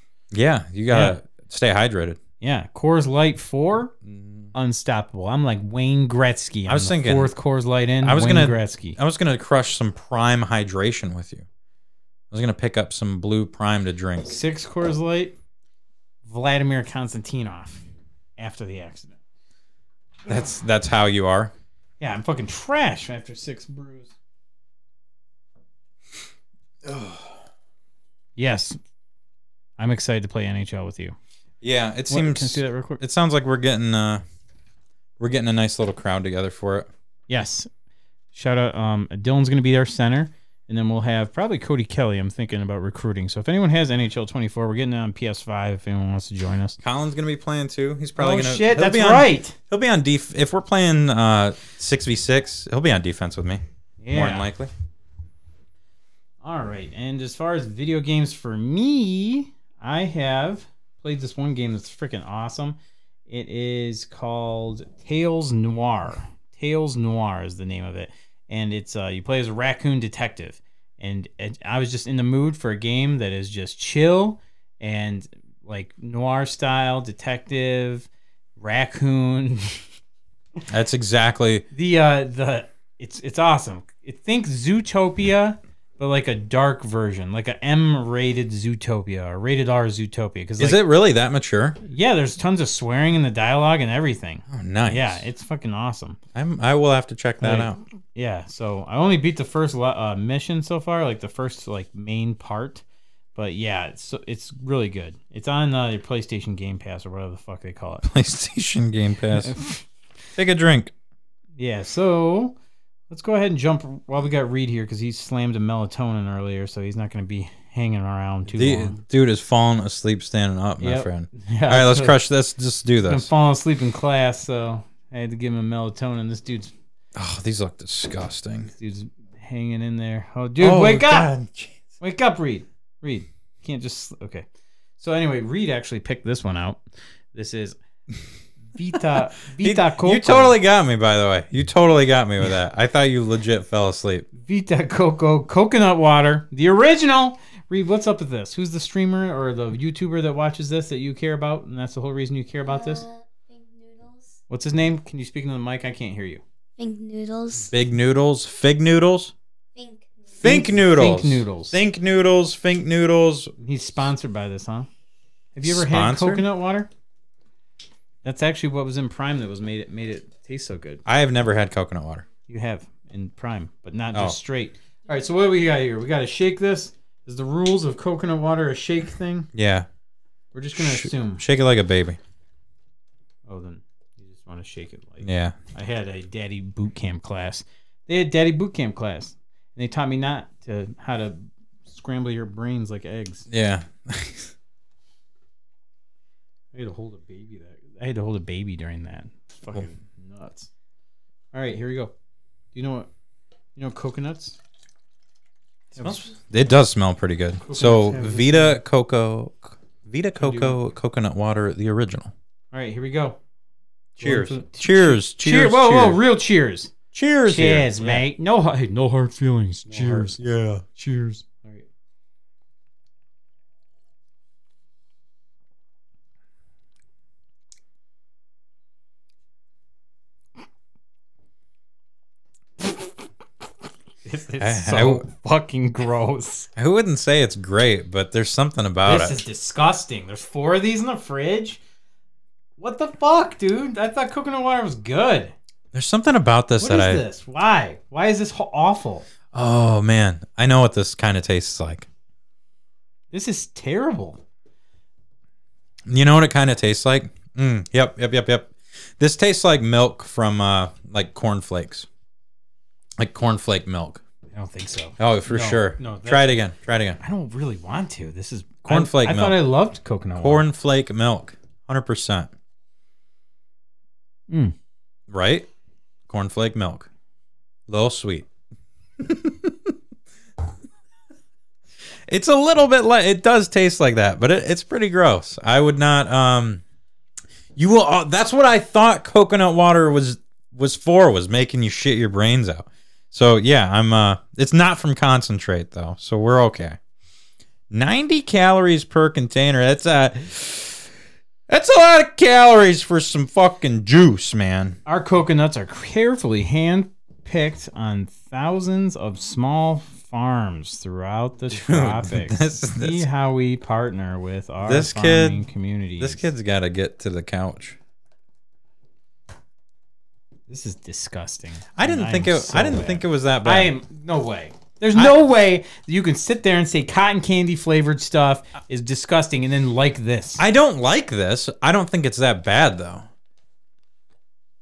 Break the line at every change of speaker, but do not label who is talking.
yeah. You gotta stay hydrated.
Yeah, Coors Light four, unstoppable. I'm like Wayne Gretzky.
Mm. I was
I'm the
thinking-
fourth Coors Light in.
I was
Wayne
gonna-
Gretzky.
I was gonna crush some prime hydration with you. I was gonna pick up some blue prime to drink.
Six Coors Light. Vladimir Konstantinov after the accident.
That's that's how you are.
Yeah, I'm fucking trash after six brews. yes, I'm excited to play NHL with you.
Yeah, it
What,
seems.
can I see that real quick?
It sounds like we're getting uh we're getting a nice little crowd together for it.
Yes. Shout out, um, Dylan's going to be our center, and then we'll have probably Cody Kelly. I'm thinking about recruiting. So if anyone has NHL 24, we're getting it on PS5. If anyone wants to join us,
Colin's gonna be playing too. He's probably
oh
gonna.
shit,
he'll
that's
be on-
right.
He'll be on def. If we're playing uh six v six, he'll be on defense with me. More than
Yeah.
likely.
All right. And as far as video games for me, I have played this one game that's freaking awesome. It is called Tales Noir. Tales Noir is the name of it. And it's uh, you play as a raccoon detective. And it, I was just in the mood for a game that is just chill and like noir style detective raccoon
That's exactly.
the uh the it's it's awesome. It think Zootopia, but like a dark version, like a M rated Zootopia or rated R Zootopia. Because
is it really that mature?
Yeah, there's tons of swearing in the dialogue and everything.
Oh, nice.
Yeah, it's fucking awesome.
I'm. I will have to check that
Like-
out.
Yeah, so I only beat the first le- uh, mission so far, like the first like main part. But yeah, it's it's really good. It's on uh, your PlayStation Game Pass or whatever the fuck they call it.
PlayStation Game Pass. Take a drink.
Yeah, so let's go ahead and jump while we got Reed here because he slammed a melatonin earlier, so he's not going to be hanging around too
The
long.
dude is falling asleep standing up, my
Yep.
friend.
Yeah,
All right, let's
so
crush this. Just do
I've been
this.
falling asleep in class, so I had to give him a melatonin. This dude's
Oh, these look disgusting.
dude's hanging in there. Oh, dude, wake up! Wake up, Reed. Reed, can't just okay. So anyway, Reed actually picked this one out. This is Vita
You,
Vita Coco.
you totally got me, by the way. You totally got me with that. I thought you legit fell asleep.
Vita Coco coconut water, the original. Reed, what's up with this? Who's the streamer or the YouTuber that watches this that you care about? And that's the whole reason you care about this.
Uh, Big noodles.
What's his name? Can you speak into the mic? I can't hear you.
Big noodles.
Big noodles, fig noodles,
Think.
think noodles,
noodles.
Think noodles.
think noodles, think noodles.
He's sponsored by this, huh? Have you ever
Sponsored?
had coconut water? That's actually what was in Prime that was made it made it taste so good.
I have never had coconut water.
You have in Prime, but not
Oh.
just straight. All right, so what do we got here? We got to shake this. Is the rules of coconut water a shake thing?
Yeah,
We're just gonna
Sh-
assume.
shake it like a baby.
Oh, then you just want to shake it like.
Yeah,
I had a daddy boot camp class. They had daddy boot camp class, and they taught me not to how to scramble your brains like eggs.
yeah.
I had to hold a baby that I had to hold a baby during that. It's
Oh.
fucking nuts. All right, here we go. Do you know what? You know coconuts.
it does smell pretty good. so
have this
Vita Coco, Vita Coco coconut water, the original.
All right, here we go.
Cheers.
Going to-
Cheers. Cheers.
Cheer! Whoa, whoa! Real cheers.
Cheers. here.
Cheers, mate. No, hi- no hard feelings.
Cheers.
Yeah.
Cheers.
All right. This is
I-
so fucking gross.
I wouldn't say it's great, but there's something about
This
it.
is disgusting. There's four of these in the fridge. What the fuck, dude? I thought coconut water was good.
there's something about this
What
that I.
is this? Why? Why is this ho- awful?
Oh man, I know what this kind of tastes like.
This is terrible.
You know what it kind of tastes like? Mm, yep, yep, yep, yep. This tastes like milk from uh, like cornflakes, like cornflake milk.
I don't think so.
Oh, for
No,
sure.
no, that-
try it again. Try it again.
I don't really want to. This is
Cornflake
I, I thought I
milk.
loved coconut water.
Cornflake milk, hundred percent.
Mm.
Right? Cornflake milk, little sweet. it's a little bit like it does taste like that, but it, it's pretty gross. I would not. Um, you will. Uh, that's what I thought coconut water was was for was making you shit your brains out. So yeah, I'm. Uh, it's not from concentrate though, so we're okay. 90 calories per container. That's a that's a lot of calories for some fucking juice, man.
Our coconuts are carefully hand picked on thousands of small farms throughout the tropics.
this-
See
this-
how we partner with our
this kid-
farming community.
This kid's got to get to the couch.
this is disgusting.
I didn't
am
think it.
so
I didn't
mad.
think it was that bad.
I am no way. There's no way that you can sit there and say cotton candy flavored stuff is disgusting and then like this.
I don't like this. I don't think it's that bad though.